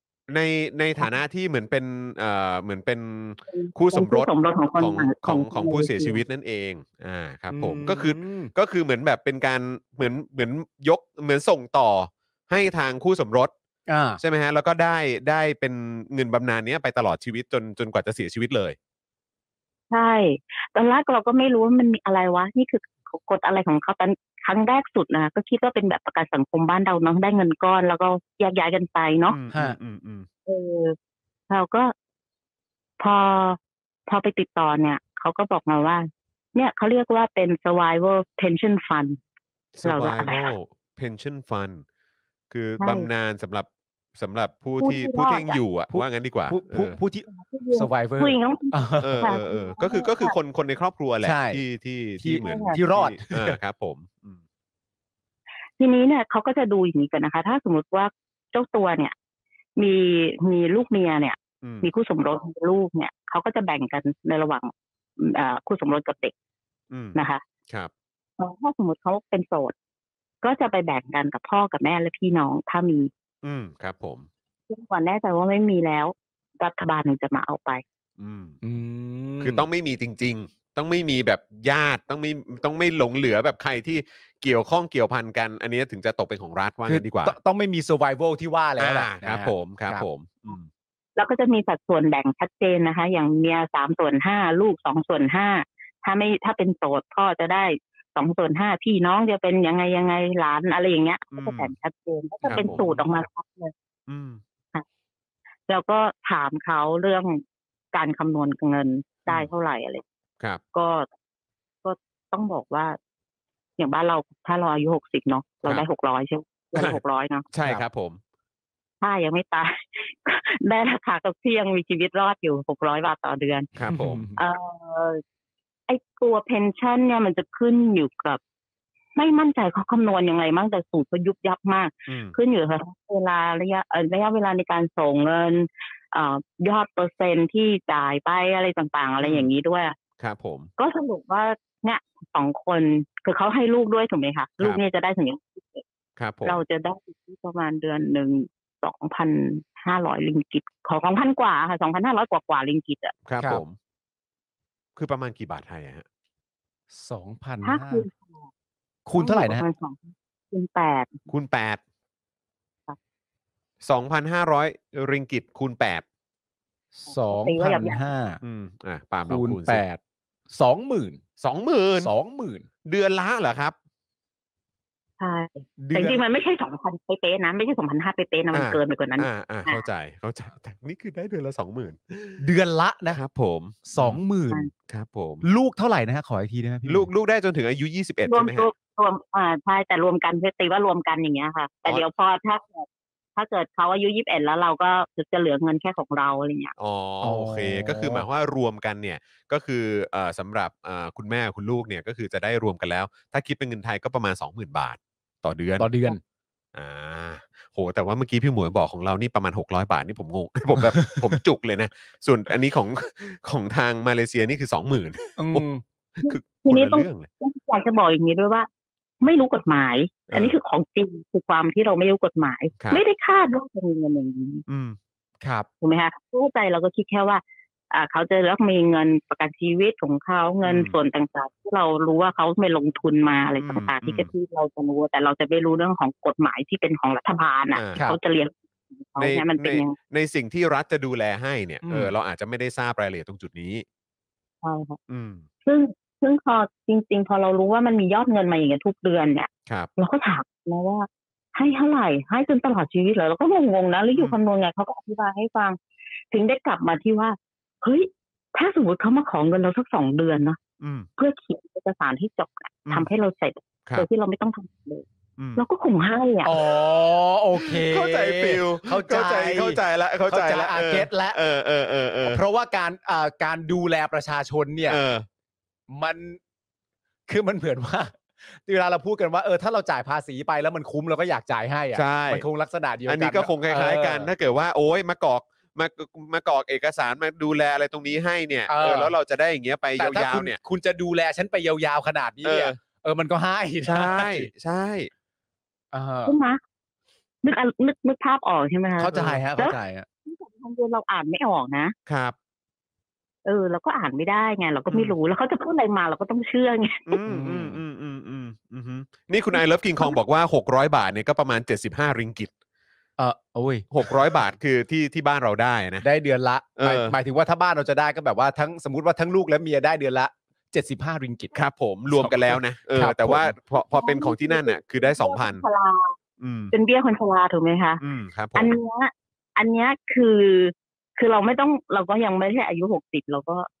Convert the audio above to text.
ในในฐานะที่เหมือนเป็นเอ่อเหมือนเป็นคู่สมรส เป็นคู่สมรสของคน ของข ข อขอองงง ของ ผู้เสีย คน ชีวิตนั่นเองอ่าครับ ผมก็คือ ก็คือเหมือนแบบเป็นการเหมือนเหมือนยกเหมือนส่งต่อให้ทางคู่สมรส อ่า ใช่ไหมฮะ แล้วก็ได้ได้เป็นเงินบำนาญเนี้ยไปตลอดชีวิตจนจนกว่าจะเสียชีวิตเลย ใช่ตอนแรกเราก็ไม่รู้ว่ามันมีอะไรวะ นี่คือกฎอะไรของเขาตอนครั้งแรกสุดนะก็คิดว่าเป็นแบบประกันสังคมบ้านเราเน้องได้เงินก้อน แล้วก็แยกย้ายกันไปเนาะ อืม ฮะ อืมอืม เออเราก็พอพอไปติดต่อเนี่ย เขาก็บอกมาว่า เนี่ยเขาเรียกว่าเป็น survival pension fund ส เรา วา ว่า ยโลเพนชั่นฟันคือบำนาญสำหรับสำหรับผู้ที่ ผู้ ผู้ ที่ ที่ยัง รอดอะ อยู่อ่ะ ว่างั้นดีกว่า ผู้ผู้ เออ ผู้ที่ survivor ผู้หญิงต้อง อ่า เออเออเออก็คือก็คือคนคนในครอบครัวแหละ ใช่ ที่ที่ ที่ ที่เหมือน ที่รอด เออครับ ผมอืม ทีนี้เนี่ยเขาก็จะดูอย่างนี้กันนะคะ ถ้าสมมติว่าเจ้าตัวเนี่ย มีมีลูกเมียเนี่ย อืม มีคู่สมรสมีลูกเนี่ยเขาก็จะแบ่งกันในระหว่างเอ่อคู่สมรสกับเด็ก อืม นะคะ ครับ เอ่อถ้าสมมติเขาเป็นโสด ก็จะไปแบ่งกันกับพ่อกับแม่และพี่น้องถ้ามี อืมครับ ผม ซึ่งก่อนแน่ใจว่าไม่มีแล้ว รัฐบาลถึงจะมาเอาไป อืม อืม คือต้องไม่มีจริง ๆ ต้องไม่มีแบบญาติ ต้องไม่ ต้องไม่หลงเหลือแบบใครที่เกี่ยวข้องเกี่ยวพันกัน อันนี้ถึงจะตกเป็นของรัฐว่า คือ งั้นดีกว่า ต้องต้องไม่มี survival ที่ว่าแล้วแหละ อ่าครับ นะฮะ ผมครับ ครับ ผมอืม แล้วก็จะมีสัดส่วนแบ่งชัดเจนนะคะ อย่างเมียสามส่วนห้าลูกสองส่วนห้าถ้าไม่ถ้าเป็นโสดพ่อจะได้ สองส่วนห้าพี่น้องจะเป็นยังไงยังไงหลานอะไรอย่างเงี้ย อืม เขาจะแผนชัดเจนเขาจะเป็น ครับผม สูตรออกมาชัดเลย อืม แล้วก็ถามเขาเรื่องการคำนวณเงินได้เท่าไหร่อะไร ครับ ก็ก็ต้องบอกว่า อย่างบ้านเราถ้าเราอายุหกสิบเนาะเราได้หกร้อยใช่ไหมเดือน ใช่ ละหกร้อยเนาะ ใช่ครับผม ถ้ายังไม่ตาย ได้ราคากับที่ยังมีชีวิตรอดอยู่หกร้อยบาทต่อเดือน ครับผม เอ่อไอ้ตัวเพนชั่นเนี่ยมันจะขึ้นอยู่กับ ไม่มั่นใจเขาคำนวณยังไงมั้งแต่สูตรเขายุบยับมาก อืม ขึ้นอยู่กับเวลาระยะเอ่อระยะเวลาในการส่งเงินเอ่อยอดเปอร์เซ็นต์ที่จ่ายไปอะไรต่างๆ อะไร อืม อย่างนี้ด้วย ครับผม ก็สรุปว่าเนี่ยสองคนคือเขาให้ลูกด้วยถูกไหมคะลูกเนี่ยจะได้ถึงอย่าง ครับผม เราจะได้ที่ประมาณเดือนหนึ่งสองพันห้าร้อยลิงกิตของพันกว่าค่ะสองพันห้าร้อยกว่ากว่าลิงกิตอะ ครับ ครับ ผม คือประมาณกี่บาทไทยอะฮะ สองพัน ถ้าคูณ คูณเท่าไหร่นะ ป ฮะ มาณสองคูณแปด คูณแปด ครับ สองพันห้าร้อยริงกิตคูณแปด สอง ตีไว้ พั แบ น บเนี้ย ห้า อืมอ่ะปาล์มลอง คูณ คูณ แป สิ ดสองหมื่น สองหมื่น สองหมื่น เดือนละเหรอครับ ใช่ เดื แต่ อ จ น ริงๆมันไม่ใช่สองพันเป๊ะๆนะไม่ใช่สองพันห้าเป๊ะๆนะมันเกินไปกว่านั้น อ่าอ่าเข้าใจเข้าใจ แต่นี่คือได้เดือนละสองหมื่น เดือนละนะ ค ครับ รับผม สองหมื่น ครับผม ลูกเท่าไหร่นะฮะขออีกทีได้ไหมพี่ ลูกลูกได้จนถึงอายุยี่สิบเอ็ด รว ใช่ ม ไหม ร ฮะ วมรวมอ่าใช่แต่รวมกันคือตีว่ารวมกันอย่างเงี้ยค่ะ แต่ อ๋อ เดี๋ยวพอถ้าเกิดถ้าเกิดเขาอายุยี่สิบเอ็ดแล้วเราก็จะเหลือเงินแค่ของเราอะไรเงี้ย อ๋อโอเค ก็คือหมายความว่ารวมกันเนี่ยก็คือเอ่อสำหรับเอ่อคุณแม่คุณลูกเนี่ยก็คือจะได้รวมกันแล้ว ถ้าคิดเป็นเงินไทยก็ประมาณ 20,000 บาท ต่อเดือน ต่อเดือน อ่าโหแต่ว่าเมื่อกี้พี่หมวยบอกของเรานี่ประมาณ 600 บาทนี่ผมงง ผมแบบผมจุกเลยนะ ส่วนอันนี้ของ ของทางมาเลเซียนี่คือ 20,000 อืม คือ ที คน นี้ ละ ต้อง เรื่องเลย อยากจะบอกอย่างนี้ด้วยว่า ไม่รู้กฎหมาย อันนี้คือของจริงคือความที่เราไม่รู้กฎหมาย ครับ ไม่ได้คาดว่าจะมีเงินอย่างนี้ อืม ครับ ถูกไหมคะรู้ใจเราก็คิดแค่ว่า อ่า เขาจะรับมีเงินประกันชีวิตของเขาเงิน อืม ส่วนต่างๆที่เรารู้ว่าเขาไปลงทุนมาอะไรต่าง อื ๆ ม ที่ก็ที่เราจะรู้แต่เราจะไม่รู้เรื่องของกฎหมายที่เป็นของรัฐบาลอ่ะ อ่า ครับ เขาจะเลี้ยงเขา ใน เนี่ยมัน ใน เป็นยังไง ในสิ่งที่รัฐจะดูแลให้เนี่ย อืม เออเราอาจจะไม่ได้ทราบรายละเอียดตรงจุดนี้ ค่ะ อืม ซึ่งซึ่งพอจริง ๆ พอเรารู้ว่ามันมียอดเงินมาอย่างเงี้ยทุกเดือนเนี่ย ครับ เราก็ถามนะว่า ให้เท่าไหร่ ให้จนตลอดชีวิตเหรอเราก็งงๆนะแล้วอ อื ยู่ ม คำนวณไงเขาก็อธิบายให้ฟัง ถึงได้กลับมาที่ว่าเฮ้ยถ้าสมมติเขามาของเงินเราสักสองเดือนเนาะ อืม เพื่อเขียนเอกสารที่จบอะ อืม ทำให้เราเสร็จ ครับ โดยที่เราไม่ต้องทำเลย อืม เราก็คงให้อ่ะ อ๋อโอเค เข้าใจฟิล เข้าใจ เข้าใจละเข้าใจละ อาเกตและ เออเออเออเออ เพราะว่าการอ่าการดูแลประชาชนเนี่ย เออ มันคือมันเหมือนว่า เวลาเราพูดกันว่าเออถ้าเราจ่ายภาษีไปแล้วมันคุ้มเราก็อยากจ่ายให้อะ ใช่ มันคงลักษณะเดียวกั อั น นนี้ก็คงคล้ายๆกัน เออ ถ้าเกิดว่าโอ้ยมากรอกมามากรอกเอกสารมาดูแลอะไรตรงนี้ให้เนี่ย เออ เออแล้วเราจะได้อย่างเงี้ยไป แต่ ยา ถ้าคุ ว ณ ๆเนี่ย คุณจะดูแลฉันไปยาวๆขนาดนี้ เออ เนี่ยเออมันก็ให้ ใช่ใช่ เออ ใช่ไหมนึกอ่ะนึกนึกภาพออกใช่ไหมคะ เข้าใจฮะ แล้ว เข้าใจฮะ บางเดือนเราอ่านไม่ออกนะ ครับ เออเราก็อ่านไม่ได้ไงเราก็ไม่ อืม รู้แล้วเขาจะพูดอะไรมาเราก็ต้องเชื่อไง อืมอืมอืมอืมอืมอืมฮึนี่คุณไอเลิฟกิงคองบอกว่า 600 บาทเนี่ยก็ประมาณ 75 ริงกิต เออโอ้ย 600 บาทคือที่ที่บ้านเราได้นะ ได้เดือนละหมาย เออ หมายถึงว่าถ้าบ้านเราจะได้ก็แบบว่าทั้งสมมติว่าทั้งลูกและเมียได้เดือนละ 75 ริงกิต ครับผมรวมกันแล้วนะเออ ครับ แต่ว่าพผมอพอเป็นของที่นั่นน่ะคือได้ 2,000 ชรา อืม เป็นเบี้ยคนชราถูกไหมคะ อืมครับผ อั ม นเนี้ยอันเนี้ยคือ คือเราไม่ต้องเราก็ยังไม่ใช่อายุหกสิบเราก็